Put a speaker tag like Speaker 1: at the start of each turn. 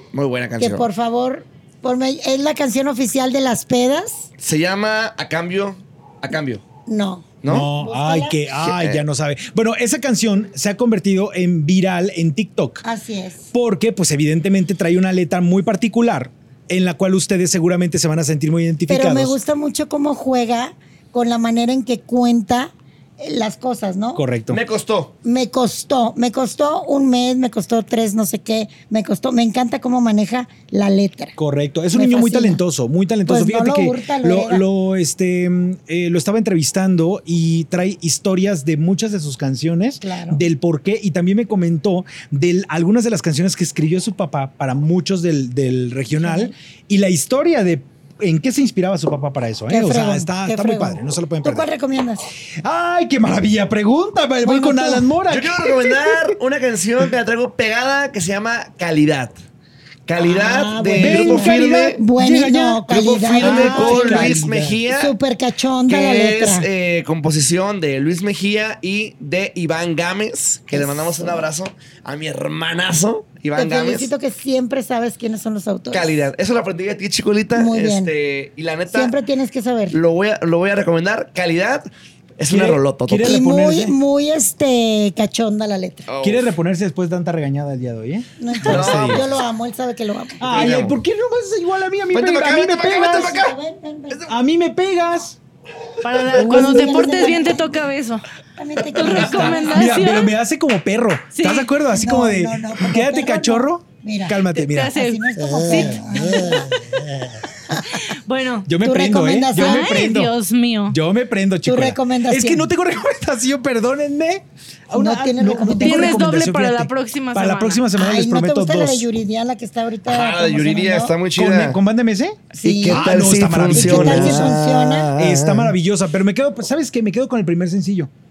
Speaker 1: Muy buena
Speaker 2: que
Speaker 1: canción.
Speaker 2: por favor, ponme- es la canción oficial de Las Pedas.
Speaker 1: Se llama A Cambio, A Cambio,
Speaker 2: No.
Speaker 1: ¿no?
Speaker 3: ay, que, ay, ya no sabe. Bueno, esa canción se ha convertido en viral en TikTok.
Speaker 2: Así es.
Speaker 3: Porque, pues, evidentemente trae una letra muy particular en la cual ustedes seguramente se van a sentir muy identificados.
Speaker 2: Pero me gusta mucho cómo juega con la manera en que cuenta eh, las cosas, ¿no?
Speaker 3: Correcto.
Speaker 1: Me costó.
Speaker 2: Me costó, me costó un mes, me costó tres, no sé qué, me costó, me encanta cómo maneja la letra.
Speaker 3: Correcto. Es un
Speaker 2: Me
Speaker 3: niño muy
Speaker 2: fascina.
Speaker 3: talentoso, muy talentoso.
Speaker 2: Pues no
Speaker 3: Fíjate
Speaker 2: lo
Speaker 3: que
Speaker 2: hurta, lo
Speaker 3: lo,
Speaker 2: hereda.
Speaker 3: lo, este, mm, eh, lo estaba entrevistando y trae historias de muchas de sus canciones,
Speaker 2: Claro.
Speaker 3: del por qué, y también me comentó de algunas de las canciones que escribió su papá para muchos del, del regional y la historia de en qué se inspiraba su papá para eso. ¿eh?
Speaker 2: Qué
Speaker 3: O sea,
Speaker 2: fregón,
Speaker 3: está,
Speaker 2: qué
Speaker 3: está muy
Speaker 2: fregón.
Speaker 3: padre, no se lo pueden
Speaker 2: ¿Tú cuál
Speaker 3: perder.
Speaker 2: recomiendas?
Speaker 3: ¡Ay, qué maravilla! Pregunta, voy
Speaker 2: Bueno,
Speaker 3: con
Speaker 2: tú.
Speaker 3: Alan Mora.
Speaker 1: Yo quiero recomendar una canción que la traigo pegada que se llama Calidad. Calidad
Speaker 2: Ah,
Speaker 1: de
Speaker 2: bueno. Ven,
Speaker 1: Grupo Firme.
Speaker 3: Calidad.
Speaker 2: Bueno,
Speaker 3: Llega ya.
Speaker 2: no,
Speaker 1: Grupo
Speaker 2: calidad.
Speaker 1: Firme
Speaker 3: Ah,
Speaker 1: con
Speaker 3: Calidad.
Speaker 1: Luis Mejía.
Speaker 2: Súper cachonda la
Speaker 1: que es
Speaker 2: letra.
Speaker 1: eh, composición de Luis Mejía y de Iván Gámez, que le mandamos un abrazo a mi hermanazo, Iván
Speaker 2: Te
Speaker 1: Gámez.
Speaker 2: felicito que siempre sabes quiénes son los autores.
Speaker 1: Calidad. Eso lo aprendí de ti, chicolita.
Speaker 2: Muy bien.
Speaker 1: Este, y la neta,
Speaker 2: Siempre tienes que saber.
Speaker 1: lo, voy a, lo voy a recomendar. Calidad es una
Speaker 3: ¿Quiere-
Speaker 1: rolota.
Speaker 3: quiere
Speaker 1: total.
Speaker 2: Y
Speaker 3: le
Speaker 2: muy,
Speaker 3: pones-
Speaker 2: muy este cachonda la letra.
Speaker 1: Oh.
Speaker 3: ¿Quieres reponerse después de tanta regañada el día de hoy? eh?
Speaker 2: No, entonces,
Speaker 1: No. Ah.
Speaker 2: yo lo amo, él sabe que lo amo.
Speaker 3: Ay,
Speaker 1: Digamos.
Speaker 3: ¿por qué no vas igual a mí? A mí,
Speaker 1: Vente
Speaker 3: me-
Speaker 1: pa'
Speaker 3: a
Speaker 1: acá,
Speaker 3: mí
Speaker 1: vente
Speaker 3: me
Speaker 1: pa' acá, vente
Speaker 3: pegas.
Speaker 1: pa' acá.
Speaker 2: Ven, ven, ven.
Speaker 3: A mí me pegas.
Speaker 4: Para la- cuando te portes bien, te toca beso.
Speaker 2: También te
Speaker 4: Tu
Speaker 2: quiero.
Speaker 4: recomendación.
Speaker 3: Mira, pero me hace como perro.
Speaker 4: Sí.
Speaker 3: ¿Estás de acuerdo? Así
Speaker 2: No,
Speaker 3: como de,
Speaker 2: no, no, como
Speaker 3: quédate
Speaker 2: perro,
Speaker 3: cachorro.
Speaker 2: no. Mira.
Speaker 3: Cálmate,
Speaker 4: Te-
Speaker 3: mira.
Speaker 4: te hace-
Speaker 2: Así no es como perro.
Speaker 4: Bueno,
Speaker 3: Yo me
Speaker 2: Tu
Speaker 3: prendo, ¿eh? Yo
Speaker 2: recomendación.
Speaker 3: me
Speaker 4: ay,
Speaker 3: prendo.
Speaker 4: Dios mío.
Speaker 3: Yo me prendo, chicos.
Speaker 2: recomendación.
Speaker 3: Es que no tengo recomendación, perdónenme.
Speaker 2: No tienes recomendación.
Speaker 3: tengo
Speaker 4: Tienes doble
Speaker 3: recomendación,
Speaker 4: para la
Speaker 3: fíjate.
Speaker 4: próxima
Speaker 3: Para la
Speaker 4: semana.
Speaker 3: próxima semana
Speaker 2: Ay,
Speaker 3: les
Speaker 2: ¿no te
Speaker 3: prometo
Speaker 2: gusta la de
Speaker 3: dos.
Speaker 2: Yuridia, la que está ahorita?
Speaker 1: Ah, la Yuridia
Speaker 2: promocionando?
Speaker 1: está muy chida.
Speaker 3: ¿Con, ¿Con Banda MC?
Speaker 2: Sí.
Speaker 1: ¿Y qué
Speaker 2: Ah,
Speaker 1: tal
Speaker 3: no,
Speaker 1: si
Speaker 3: está maravilloso.
Speaker 1: funciona?
Speaker 2: ¿Y qué tal si
Speaker 1: Ah.
Speaker 2: funciona?
Speaker 3: Está maravillosa, pero me quedo, pues, ¿sabes qué? Me quedo con el primer sencillo.